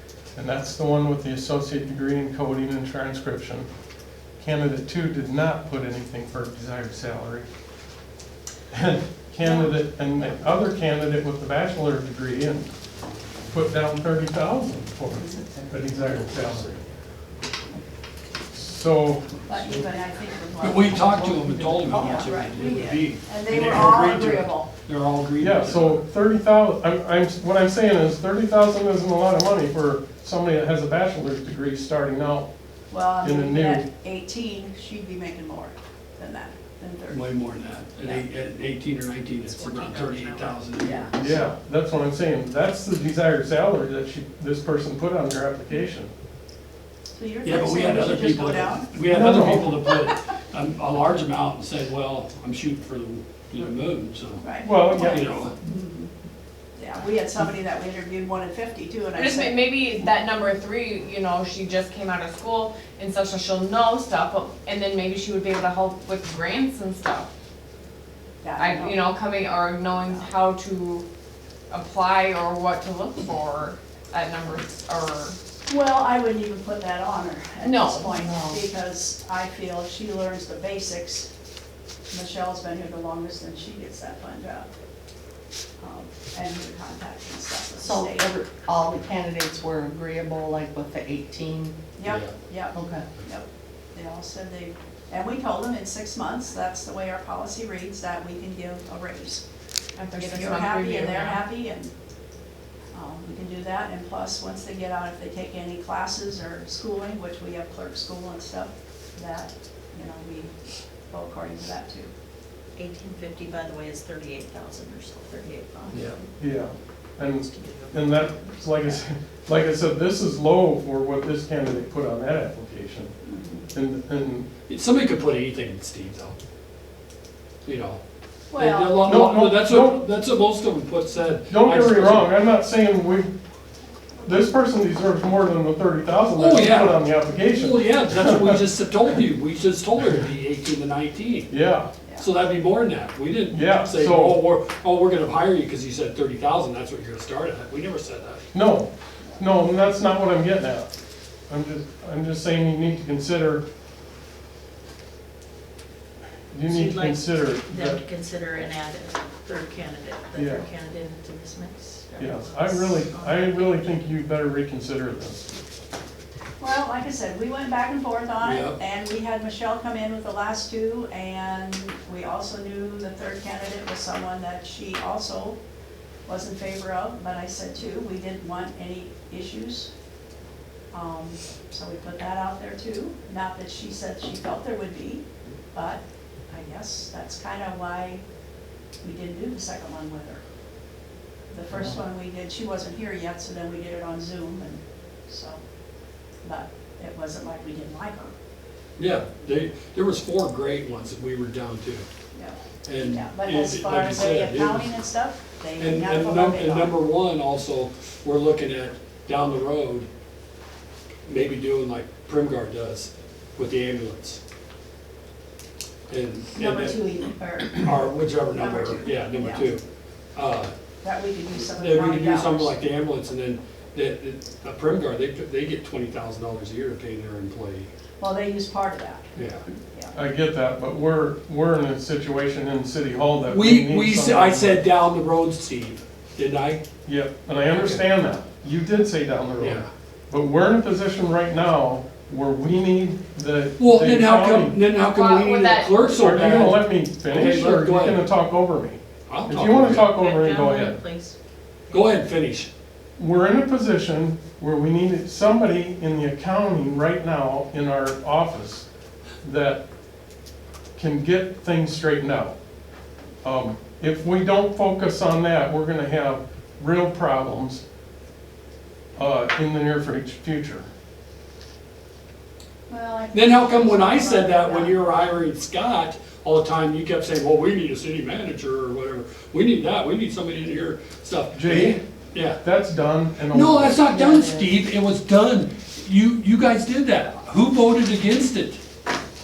And that's the one with the associate degree in coding and transcription. Candidate two did not put anything for desired salary. And Candidate, and the other candidate with the bachelor degree and put down thirty thousand for the desired salary. So, But, but I think it was like. But we talked to them and told them how much it Right, would- we it would did. be. And they were all agreed to it. agreeable. They're all agreed. Yeah, to it. so thirty thousand, I'm, I'm, what I'm saying is thirty thousand isn't a lot of money for somebody that has a bachelor's degree starting out. Well, I In the mean, new- at eighteen, she'd be making more than that, than thirty. Way more than that. At eight- at eighteen or nineteen, it's around thirty-eight thousand a year. Yeah. Yeah, that's what I'm saying, that's the desired salary that she, this person put on her application. So you're Yeah, but we had saying other we should just people, go that- down? we had other No, no. people to put um, a large amount and said, well, I'm shooting for the, you know, moon, so, Right. Well, you know. Yeah, we had somebody that we interviewed wanted fifty too, and I I just mean, said, maybe that number three, you know, she just came out of school and stuff, so she'll know stuff, but- and then maybe she would be able to help with grants and stuff. yeah, I I, you know, coming or knowing how to apply or what to look for at numbers or, Well, I wouldn't even put that on her at No, this point, no. because I feel if she learns the basics, Michelle's been here the longest and she gets that fund job. Um, And her contacts and stuff with So uh, the state. every- all the candidates were agreeable, like with the 18? Yep, yep. Okay. Yep, they all said they, and we told them in six months, that's the way our policy reads, that we can give a raise. after If six you're month happy review. and they're yeah. happy and, um, we can do that, and plus, once they get out, if they take any classes or schooling, which we have clerk school and stuff, that, you know, we go according to that too. Eighteen fifty, by the way, is thirty-eight thousand or so, thirty-eight five. Yeah. Yeah, and, and that's, like I said, like I said, this is low for what this candidate put on that application. And, and, Somebody could put anything in Steve though. You know. They- they're Well, lo- No, no, That's no. what, that's what most of them put said. don't I get me suppose- wrong, I'm not saying we, this person deserves more than the thirty thousand Oh, that she yeah. put on the application. Well, yeah, that's what we just told you. We just told her it'd be eighteen to nineteen. Yeah, So that'd be more than that. We didn't Yeah, say, so- oh, we're, oh, we're gonna hire you because you said thirty thousand, that's what you're gonna start at. We never said that. No, no, and that's not what I'm getting at. I'm just, I'm just saying you need to consider, you So need you'd to like consider Them that, to consider and add a third candidate, the Yeah. third candidate into this mix. yes, I really, I really think you better reconsider this. well, like I said, we went back and forth on it, Yep. and we had Michelle come in with the last two, and we also knew the third candidate was someone that she also was in favor of, but I said too, we didn't want any issues. Um, so we put that out there too, not that she said she felt there would be, but I guess that's kind of why we didn't do the second one with her. The first one we did, she wasn't here yet, so then we did it on Zoom and so, but it wasn't like we didn't like her, Yeah, they, there was four great ones that we were down to. yeah. And Yeah, but it- as far like you as the said, it was- accounting and stuff, they And, got and from num- and number one also, we're looking at down the road, maybe doing like Primgar does with the ambulance. And, and Number that- two, even, or or whichever Number number, two. yeah, number Yeah. two. Uh, that we could do some of the They we county could do something dollars. like the ambulance and then the, the, a Prim Guard, they, put- they get twenty thousand dollars a year to pay their employee. Well, they use part of that, Yeah. yeah. I get that, but we're, we're in a situation in City Hall that we We, need we, s- someone- I said down the road, Steve, didn't I? Yep, and I understand that. You did say down the road. Yeah. But we're in a position right now where we need the. Well, the then how come, county- then how Well, come we with need a that- clerk so Are you gonna bad? let me finish or go are you ahead. gonna talk over me? I'll If talk you wanna to you. talk over it, oh, go ahead. Please. Go ahead and finish. we're in a position where we need somebody in the accounting right now in our office that can get things straightened out. Um, If we don't focus on that, we're gonna have real problems uh, in the near fu- future. Well, I- Then how come when I said that, when you were hiring Scott, all the time, you kept saying, well, we need a city manager or whatever. We need that, we need somebody to hear stuff. Jay? Yeah. That's done and. over. No, that's not done, Steve, it was done. You, you guys did that. Who voted against it?